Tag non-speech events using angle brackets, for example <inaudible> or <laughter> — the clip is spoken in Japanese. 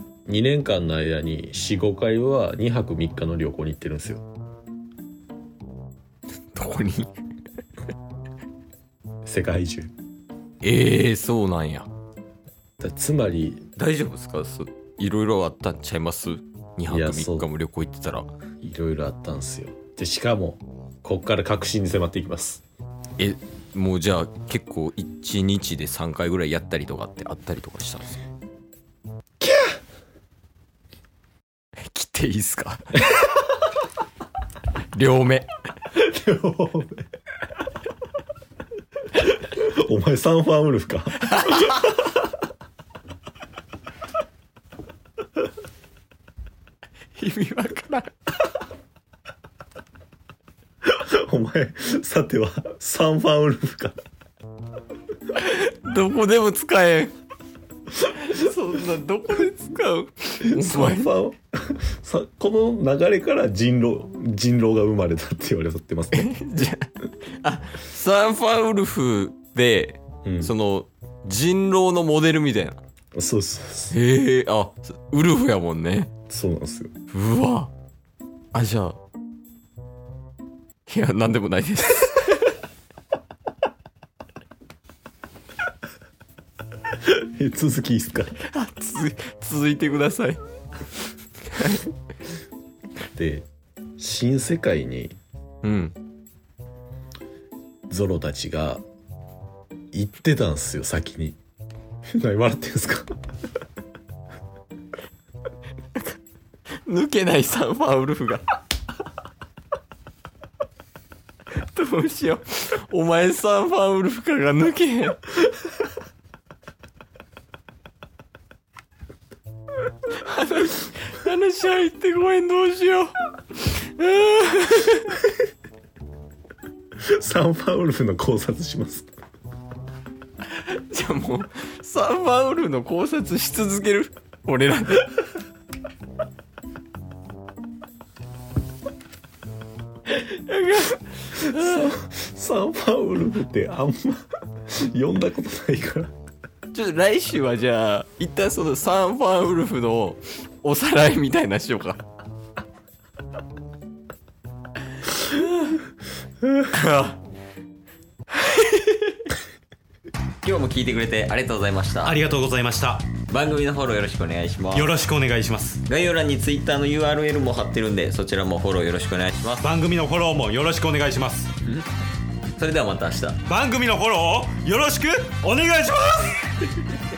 2年間の間に4、5回は2泊3日の旅行に行ってるんですよ。どこに世界中 <laughs> ええそうなんやだつまり大丈夫ですかそいろいろあったんちゃいます2泊いやそう3日も旅行行ってたらいろいろあったんですよでしかもこっから確信に迫っていきますえもうじゃあ結構1日で3回ぐらいやったりとかってあったりとかしたんですかキャ <laughs> ー切っていいっすか両目 <laughs> お前サンファンウルフか意味わからんお前さてはサンファンウルフかどこでも使えん。そんな、どこで使うサおン前、ファンさこの流れから人狼人狼が生まれたって言われてますね、じゃあ、あサンファウルフで、うん、そその、人狼のモデルみたいな。うそうそうへえ、あ、ウルフやもんね。そうなんですようわ。あ、じゃあ。いや、なんでもない <laughs> です。え続きいいっすか続い続いてください。で新世界にうん。ゾロたちが行ってたんすよ先に <laughs> 何笑ってんすか抜けないサンファウルフが。 <laughs> どうしようお前さんファンウルフカが抜けへん話話入ってごめんどうしよう <laughs> うサンファウルフの考察しますーじゃあもうサンファンウルフの考察し続ける俺らでサンファウルフってあんま読んだことないからちょっと来週はじゃあ一旦そのサンファンウルフのおさらいみたいなしようか <laughs> 今日も聞いてくれてありがとうございましたありがとうございました番組のフォローよろしくお願いしますよろしくお願いします概要欄に Twitter の URL も貼ってるんでそちらもフォローよろしくお願いします番組のフォローもよろしくお願いしますそれではまた明日番組のフォローをよろしくお願いしま